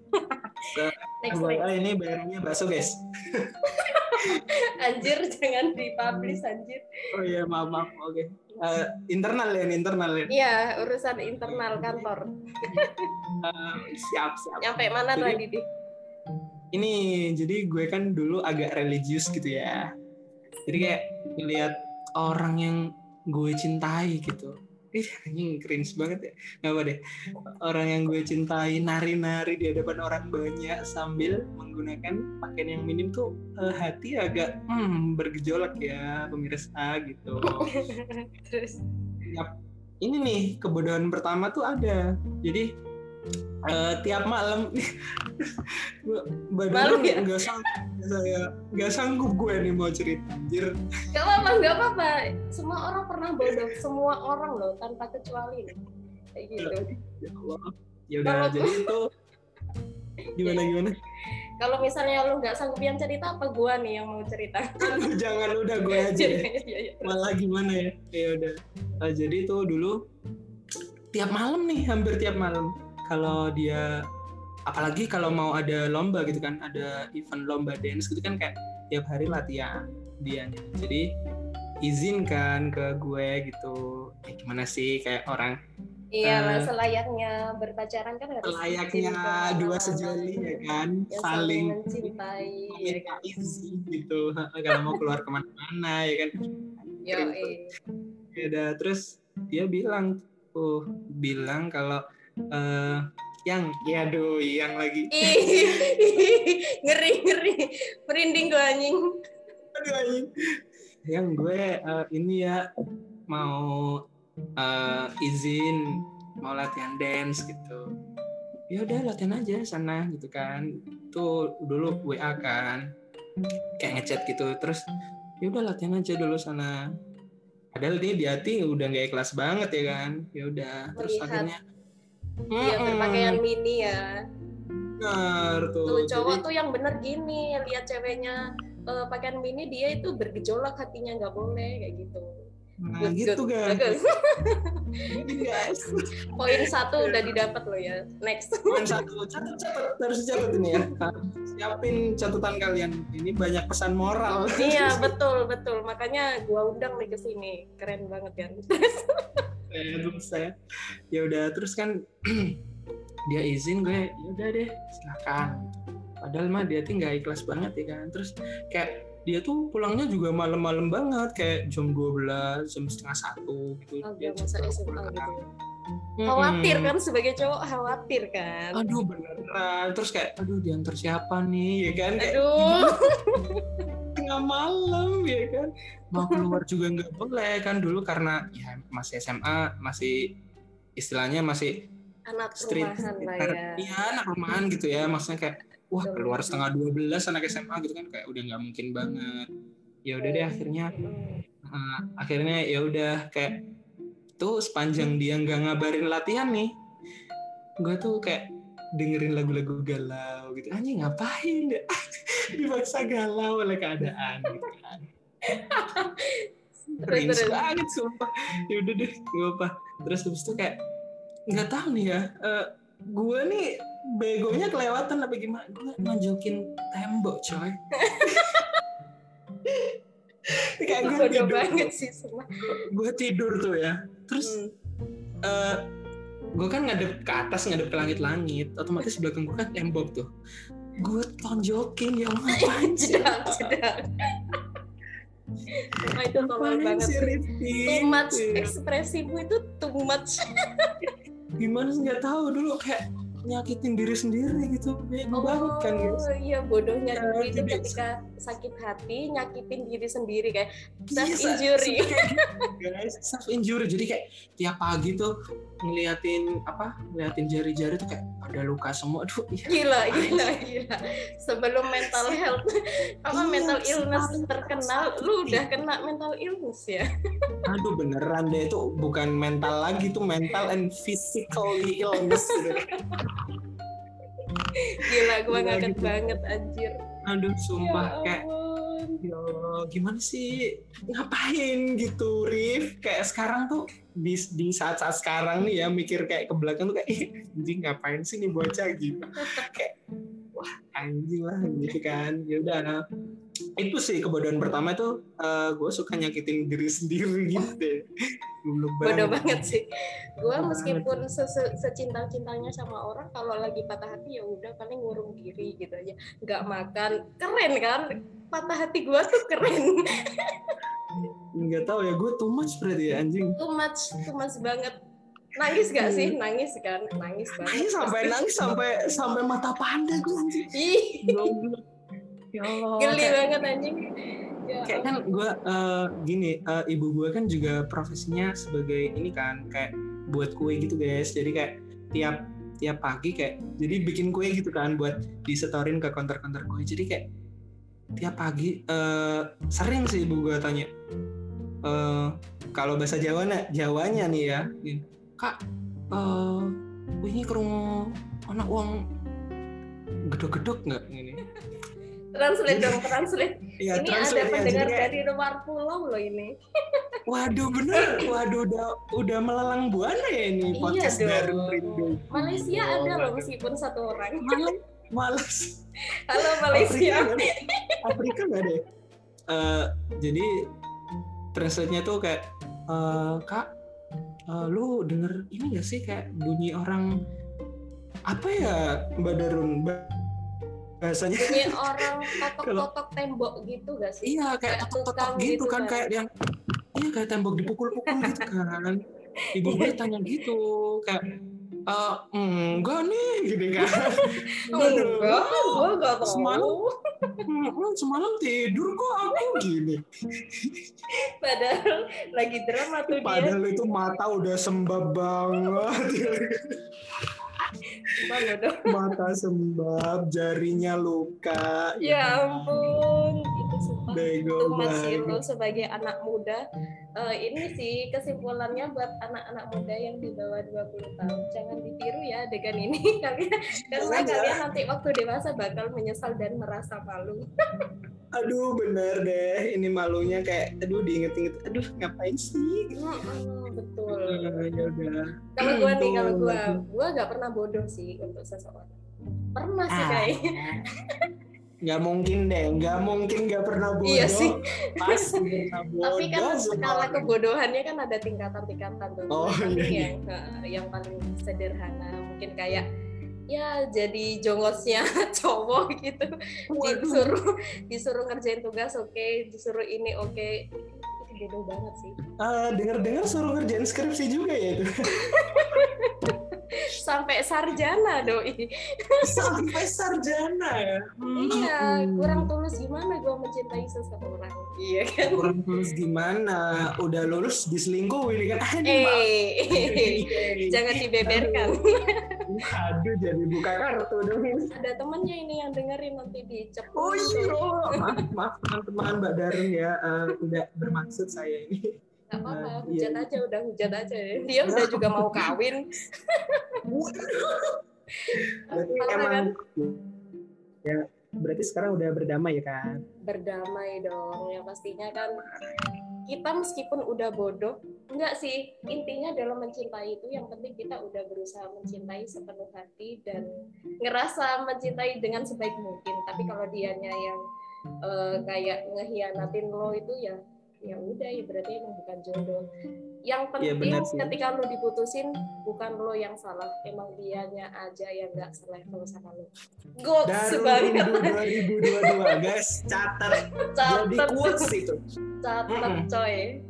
next, next. ini bayarnya bakso guys. anjir jangan dipublish anjir. Oh iya maaf maaf oke. Okay. Uh, internal ya internal ya. Iya urusan internal kantor. uh, siap siap. Nyampe mana Jadi, tadi? Ini jadi gue kan dulu agak religius gitu ya jadi kayak ngeliat orang yang gue cintai gitu Ih, ini cringe banget ya. Gak apa deh. Orang yang gue cintai nari-nari di hadapan orang banyak sambil menggunakan pakaian yang minim tuh uh, hati agak hmm, bergejolak ya pemirsa gitu. Terus? Ini nih kebodohan pertama tuh ada. Jadi uh, tiap malam. Badan ya? nggak sanggup saya nggak sanggup gue nih mau cerita anjir. Gak apa-apa gak apa-apa. Semua orang pernah bodoh. Semua orang loh tanpa kecuali. Kayak gitu. Ya Allah. Ya udah jadi itu gimana gimana? Kalau misalnya lu nggak sanggup yang cerita apa gue nih yang mau cerita? Aduh, jangan udah gue aja ya. Iya, iya. malah gimana ya? Ya udah. Nah, jadi itu dulu tiap malam nih hampir tiap malam kalau dia apalagi kalau mau ada lomba gitu kan ada event lomba dance gitu kan kayak tiap hari latihan dia jadi izinkan ke gue gitu. Ya gimana sih kayak orang Iya, uh, selayaknya berpacaran kan harus selayaknya dua sejoli ya kan, ya, saling mencintai, ya kan? izin gitu, kalau mau keluar ke mana-mana ya kan. Yo, ya udah terus dia bilang, oh bilang kalau uh, yang ya aduh yang lagi. Ngeri ngeri. Merinding gue anjing. Aduh anjing. Yang gue uh, ini ya mau uh, izin mau latihan dance gitu. Ya udah latihan aja sana gitu kan. Tuh dulu WA kan kayak ngechat gitu. Terus ya udah latihan aja dulu sana. Padahal dia di hati udah gak ikhlas banget ya kan. Ya udah terus akhirnya Iya hmm. berpakaian mini ya. Benar tuh. Tuh cowok Jadi... tuh yang bener gini, lihat ceweknya uh, pakaian mini dia itu bergejolak hatinya nggak boleh kayak gitu. Nah good, gitu good. guys. guys. Poin satu udah didapat lo ya. Next. Poin satu catat catat harus catat ini ya. Siapin catatan kalian. Ini banyak pesan moral. iya betul betul. Makanya gua undang nih ke sini. Keren banget kan. saya terus saya ya udah terus kan dia izin gue ya udah deh silakan padahal mah dia tuh nggak ikhlas banget ya kan terus kayak dia tuh pulangnya juga malam-malam banget kayak jam 12 jam setengah satu gitu Oh, dia masa pulang. gitu ya. Khawatir kan sebagai cowok khawatir kan. aduh beneran terus kayak aduh diantar siapa nih ya kan Aduh. tengah malam ya kan? Mau keluar juga nggak boleh kan? Dulu karena ya masih SMA masih istilahnya masih Anak street rumahan lah ya. iya anak rumahan gitu ya. Maksudnya kayak wah keluar setengah 12 anak SMA gitu kan kayak udah nggak mungkin banget. Ya udah deh akhirnya uh, akhirnya ya udah kayak tuh sepanjang dia nggak ngabarin latihan nih gue tuh kayak dengerin lagu-lagu galau gitu. Anjing ngapain ya? Dipaksa galau oleh keadaan gitu kan. Terus, cringe banget sumpah. Ya udah deh gak apa terus habis itu kayak nggak tahu nih ya eh, gue nih begonya kelewatan apa gimana? Gue nonjokin tembok coy. Kayak gue tidur banget sih semua. gue tidur tuh ya. Terus Hmm. eh gue kan ngadep ke atas ngadep ke langit-langit otomatis belakang gue kan tembok tuh gue tonjokin ya Allah sih Jedang, jedang. Itu tolol banget? Too much Iya. ekspresimu itu too much. gimana sih nggak tahu dulu kayak nyakitin diri sendiri gitu bego banget kan guys Oh iya bodohnya Ya, dulu itu jadi- ketika sakit hati nyakitin diri sendiri kayak self Iya, injury. guys self injury jadi kayak tiap pagi tuh ngeliatin apa ngeliatin jari-jari tuh kayak ada luka semua aduh iya. Gila, gila, gila. Sebelum mental health apa Iya, mental illness terkenal, lu udah kena mental illness ya. aduh beneran deh itu bukan mental lagi tuh mental and physically illness gitu. Gila, Gila, ngaget gitu. banget anjir. aduh sumpah ya kayak ya Allah, gimana sih? Ngapain gitu Rif? Kayak sekarang tuh di di saat-saat sekarang nih ya mikir kayak ke belakang tuh kayak "Ih, anjing ngapain sih nih bocah? Gitu. Kayak wah anjing lah gitu kan. Ya udah itu sih kebodohan pertama tuh gue suka nyakitin diri sendiri gitu deh Goblok Bodoh banget sih. Bodoh meskipun se -se secinta-cintanya sama orang kalau lagi patah hati ya udah paling ngurung diri gitu aja. Nggak makan. Keren kan? Patah hati gua tuh keren. nggak tahu ya gue too much berarti ya anjing too much, too much banget. Nangis gak sih? Nangis kan? Nangis banget. Nangis sampai nangis sampai sampai mata panda gue anjing. Ya Allah geli banget anjing. Ya, kayak kan gue gini eh, ibu gue kan juga profesinya sebagai ini kan kayak buat kue gitu guys. Jadi kayak tiap tiap pagi kayak jadi bikin kue gitu kan buat disetorin ke konter-konter kue. Jadi kayak tiap pagi eh, sering sih ibu gue tanya eh, kalau bahasa Jawa nah Jawanya nih ya gini, kak eh ini kerungu anak uang gedok-gedok nggak? Ini translate dong, translate. ya ini translate ada ya, pendengar kayak- dari luar pulau loh ini. Waduh bener, waduh udah udah melalang buana ya ini Iya podcast dong. Darun Rindu. Malaysia Oh, ada loh meskipun satu orang. Malam, malas. Halo Malaysia. deh? Afrika nggak deh? Eh, jadi translate-nya tuh kayak eh, kak, eh, lu denger ini gak sih kayak bunyi orang apa ya Mbak Darun? Bahasanya Ini orang kotok-kotok tembok gitu gak sih? iya kayak totok-totok gitu gitu kan kan. kayak yang iya kayak tembok dipukul-pukul gitu kan ibu gue tanya gitu kayak eh enggak nih gini kan Enggak, gua gak tahu. Semalam? "Hmm, semalam tidur kok aku gini Padahal lagi drama tuh dia. padahal itu mata udah sembab banget. Mata sembab jarinya luka Ya ampun, itu sumpah. bego Itu sebagai anak muda. eh, ini sih kesimpulannya buat anak-anak muda yang di bawah 20 tahun. Jangan ditiru ya dengan ini kalian. Karena Jangan. kalian nanti waktu dewasa bakal menyesal dan merasa malu. aduh bener deh ini malunya kayak aduh diinget-inget aduh ngapain sih Mm-mm, betul. Eh, ya udah Kalau gue nih, kalau gue, gue gak pernah bodoh sih untuk seseorang. Pernah sih Ah. kayaknya. nggak mungkin deh nggak mungkin nggak pernah bodoh Iya sih. pasti pernah bodoh Tapi kan skala kebodohannya kan ada tingkatan-tingkatan tuh. Oh, iya, iya. yang, eh, yang paling sederhana mungkin kayak ya jadi jongosnya cowok gitu disuruh disuruh ngerjain tugas oke okay. disuruh ini oke okay. Bodoh banget sih. Uh, dengar-dengar suruh ngerjain skripsi juga ya itu sampai sarjana doi. Sampai sarjana ya? Iya kurang tulus gimana gue mencintai seseorang? Iya kan? Kurang tulus gimana? Udah lulus diselingkuhin kan? Eh jangan dibeberkan. Aduh jadi buka kartu dong ada temennya ini yang dengerin nanti dicep oh iya. Maaf maaf teman-teman mbak Darun ya. Uh, tidak bermaksud saya ini Gak apa-apa, uh, hujat iya. aja udah hujat aja. Dia udah juga mau kawin. berarti emang kan? ya berarti sekarang udah berdamai ya kan? Berdamai dong, yang pastinya kan kita meskipun udah bodoh, enggak sih intinya dalam mencintai itu yang penting kita udah berusaha mencintai sepenuh hati dan ngerasa mencintai dengan sebaik mungkin. Tapi kalau dianya yang uh, kayak ngehianatin lo itu ya ya udah ya berarti emang bukan jodoh. Yang iya, penting ya, ketika lo diputusin bukan lo yang salah. Emang dianya aja yang nggak selevel sama lo goks banget. 2022 guys. Catat. Jadi quotes itu. Catat mm coy.